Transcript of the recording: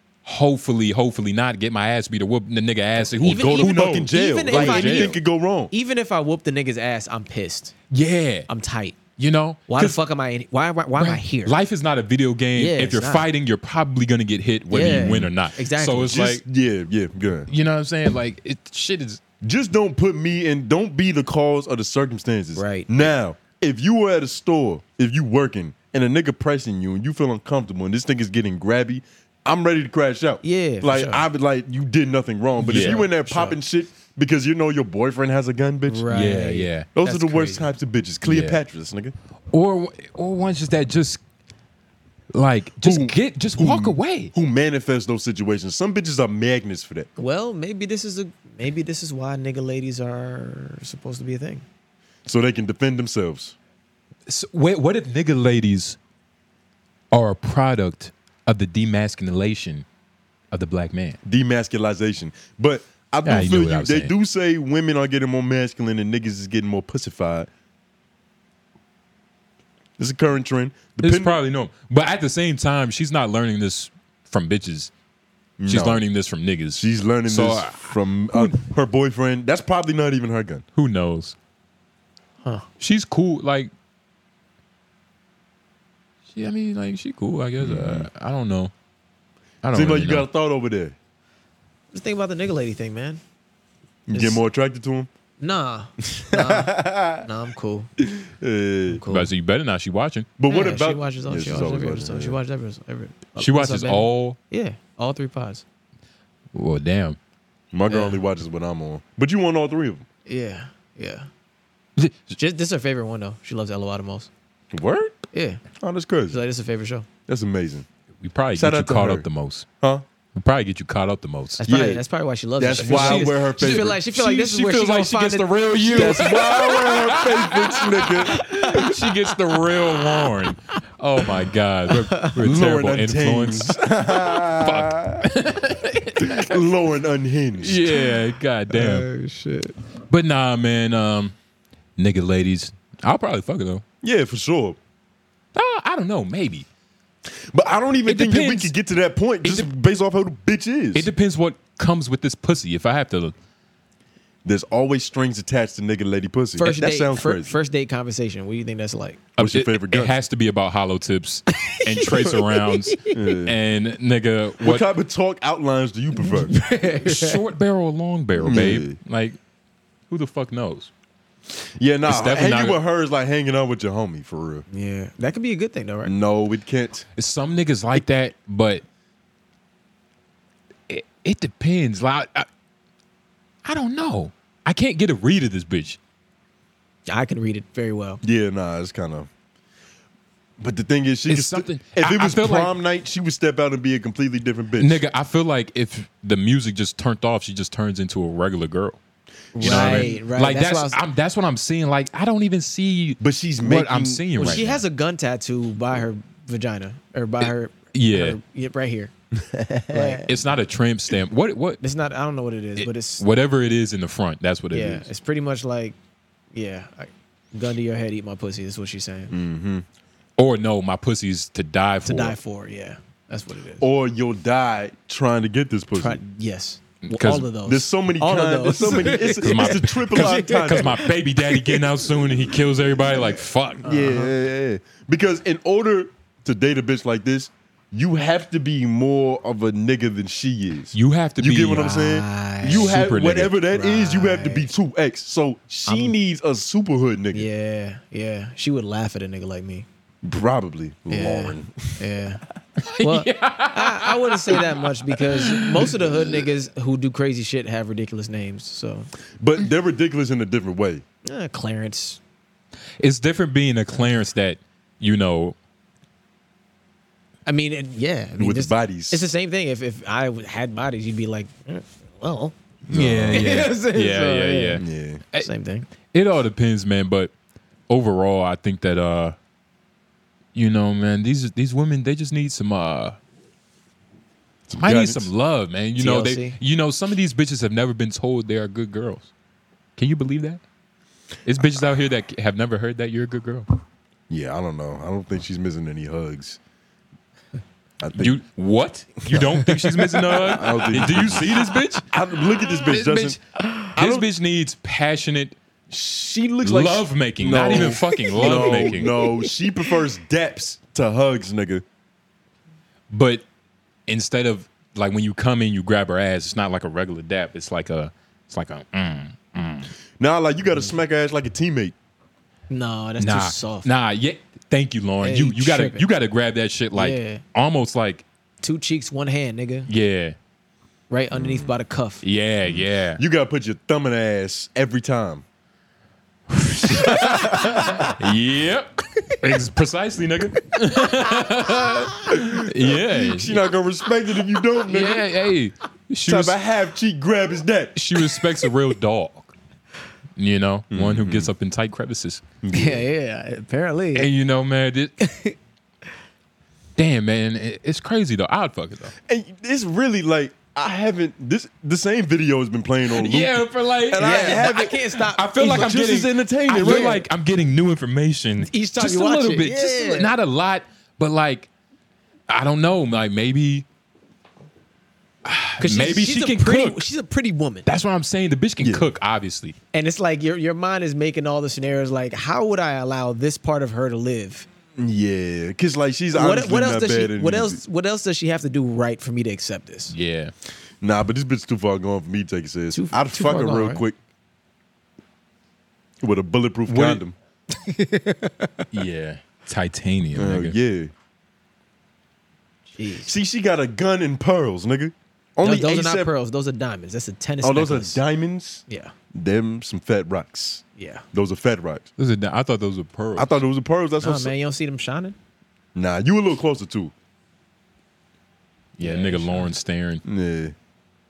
Hopefully, hopefully not get my ass beat or whoop the nigga ass. Who Even- go even who though- knows? Fucking jail. Even if Like I anything jail. could go wrong. Even if I whoop the nigga's ass, I'm pissed. Yeah, I'm tight. you know Why the 'Cause- fuck am I? In, why why, why am I here? Life is not a video game. Yeah, if it's you're not. fighting, you're probably gonna get hit whether Yeah, you win or not. exactly. So it's like Just yeah, yeah, good. you know what I'm saying. Like it, shit is Just don't put me in. Don't be the cause of the circumstances. Right. now, if you were at a store, if you working, and a nigga pressing you, and you feel uncomfortable, and this nigga's getting grabby, I'm ready to crash out. Yeah, for like sure. I would like you did nothing wrong, but if Yeah. you in there popping shit because you know your boyfriend has a gun, bitch. Right. yeah, yeah. Those That's are the worst crazy. types of bitches. Cleopatra's, nigga. Or or ones just that just like just Who- get just who- walk away. Who manifest those situations. Some bitches are magnets for that. Well, maybe this is a maybe this is why nigga ladies are supposed to be a thing. So they can defend themselves. So, wait, what if nigga ladies are a product of the demasculation of the black man? Demasculization. But I do Yeah, you knew feel what I you. was They saying. do say women are getting more masculine and niggas is getting more pussified. This is a current trend. It's Depend- probably normal. But at the same time, she's not learning this from bitches. She's No. learning this from niggas. She's learning So, this uh, from uh, her boyfriend. That's probably not even her gun. Who knows? She's cool. Like, she, I mean, like, she cool. I guess. Uh, I don't know. I don't Mm. Seems like really you know. got a thought over there. Just think about the nigga lady thing, man. You get It's- more attracted to him. Nah, nah, nah I'm cool. Yeah. Cool. But so you better not. She watching. But what Yeah, about she watches all? Yeah, she, she's watches always every watching, episode. yeah. She watches every episode. Every, She What's watches Up, Baby? all. Yeah, all three pods. Well, damn. My girl Yeah. only watches what I'm on. But you want all three of them. Yeah, yeah. Just, this is her favorite one though. She loves LOL the most. Word? Yeah, Oh, that's she's crazy. like, this is her favorite show. That's amazing. We probably Shout get you out to caught her. up the most. Huh? We probably get you caught up the most. That's probably Yeah. that's probably why she loves That's it. She- why she, we're her She favorite. feel like she feel like this is she where feels she gonna like she find gets it. the real you. That's why I wear her favorites, nigga. she gets the real Lauren. Oh my God, we're, we're a Lauren terrible Untamed. influence. Fuck. Lauren Unhinged. Yeah, god damn. Oh, shit. But nah, man. Um, nigga, ladies, I'll probably fuck her though. Yeah, for sure. Uh, I don't know. Maybe But I don't even It think that we depends. could get to that point It just de- based off how the bitch is. it depends what comes with this pussy. If I have to, There's always strings attached to nigga lady pussy. First that date, sounds fir- crazy. first date conversation. What do you think that's like? What's your it, favorite It gun? has to be about hollow tips and tracer rounds and nigga what, what, type of talk outlines do you prefer? short barrel, or long barrel, babe. Like who the fuck knows? yeah, nah. It's definitely Hanging not- with her is like hanging out with your homie for real. Yeah, that could be a good thing though, right? No, it can't. Some niggas like that, but it, it depends. Like I, I don't know. I can't get a read of this bitch. I can read it very well. Yeah, nah, it's kind of. But the thing is, she It's could st- something- If I- it I was feel prom like- night, she would step out and be a completely different bitch. Nigga, I feel like if the music just turned off, she just turns into a regular girl. You know what I mean? Right, right. Like That's that's what I was- I'm, that's what I'm seeing. Like I don't even see but she's what making. I'm seeing Well, right she now. has a gun tattoo by her vagina or by her. yeah. her- yeah, right here. like, it's not a tramp stamp. What what it's not. I don't know what it is, but it's whatever it is in the front, that's what it is. yeah. It's pretty much like yeah. I, gun to your head, eat my pussy. That's what she's saying. Or no, my pussy's to die for. To die for. Yeah, that's what it is. Or you'll die trying to get this pussy. Try- yes. Well, 'Cause all of those. There's so many All of kinds. There's so those. many. It's, it's my- a triple Because entendre. my baby daddy getting out soon and he kills everybody. Like fuck. Uh-huh. yeah, yeah, yeah. Because in order to date a bitch like this, you have to be more of a nigga than she is. You have to You be uh, get what I'm Right. saying? You have Super nigga. whatever that is. you have to be two X. So she needs a super hood nigga. Yeah, yeah. She would laugh at a nigga like me. Probably Yeah, Lauren. Yeah. Well, I, I wouldn't say that much because most of the hood niggas who do crazy shit have ridiculous names. So, But they're ridiculous in a different way. eh, Clarence. It's different being a Clarence that, you know, I mean, it, yeah. I mean, With the this- bodies. It's the same thing. If if I w- had bodies, you'd be like, eh, well, Yeah, yeah. You know what yeah, I'm saying? So, yeah, yeah. yeah, Yeah. same thing. It all depends, man. But overall, I think that uh, you know, man, these these women they just need some uh, I need guidance. some love, man. You know, they TLC. you know some of these bitches have never been told they are good girls. Can you believe that? It's bitches out here that have never heard that you're a good girl. Yeah, I don't know. I don't think she's missing any hugs. I think You what? You don't think she's missing a hug? don't think- Do you see this bitch? I, look at this bitch, This Justin. bitch, this bitch needs passionate She looks like love making, not No. even fucking love no, making. No, she prefers depths to hugs, nigga. But instead of like when you come in, you grab her ass. It's not like a regular dap. It's like a, it's like a mm, Nah, like you gotta Mm. smack her ass like a teammate. No, that's nah, too soft. nah. Yeah, thank you, Lauren. Hey, you you gotta tripping. you gotta grab that shit like Yeah. almost like Two cheeks, one hand, nigga. yeah, Right underneath by the cuff. yeah, yeah, You gotta put your thumb in her ass every time. yep. Ex- Precisely, nigga. yeah, She not gonna respect it if you don't, nigga. yeah. Hey, she Type was, of half cheek grab is that. she respects a real dog. You know, one who gets up in tight crevices. Yeah, yeah. Apparently. And you know, man, it, damn, man, it- it's crazy though. I'd fuck it though. And it's really like I haven't this the same video has been playing on loop. Yeah, for like, And I yeah. haven't I can't stop. I feel like I'm just getting as entertaining, I feel right? like I'm getting new information Each time just you a watch little it, bit, just a yeah. li- not a lot, but like, I don't know, like maybe Cause she's- Maybe she's she a can pretty, cook. She's a pretty woman. that's what I'm saying. The bitch can cook, obviously. And it's like your your mind is making all the scenarios like, how would I allow this part of her to live? Yeah, because like she's What, e-, honestly what else not does bad. she? in What music. else? What else does she have to do right for me to accept this? Yeah. Nah, but this bitch too far gone for me. to Take it serious. Too- I'd too fuck far her gone, real right? quick with a bulletproof What- condom. Yeah. Titanium. Hell nigga. Oh, yeah. Jeez. See, she got a gun and pearls, nigga. Only Those, those are not A7 pearls. Those are diamonds. That's a tennis. Oh, those necklace. are diamonds. Yeah, Them some fat rocks. yeah. Those are fat rocks. Those are, I thought those were pearls. I thought it was the pearls. That's Nah, what. man, you don't see them shining. Nah, you a little closer too. yeah, nigga Lauren staring.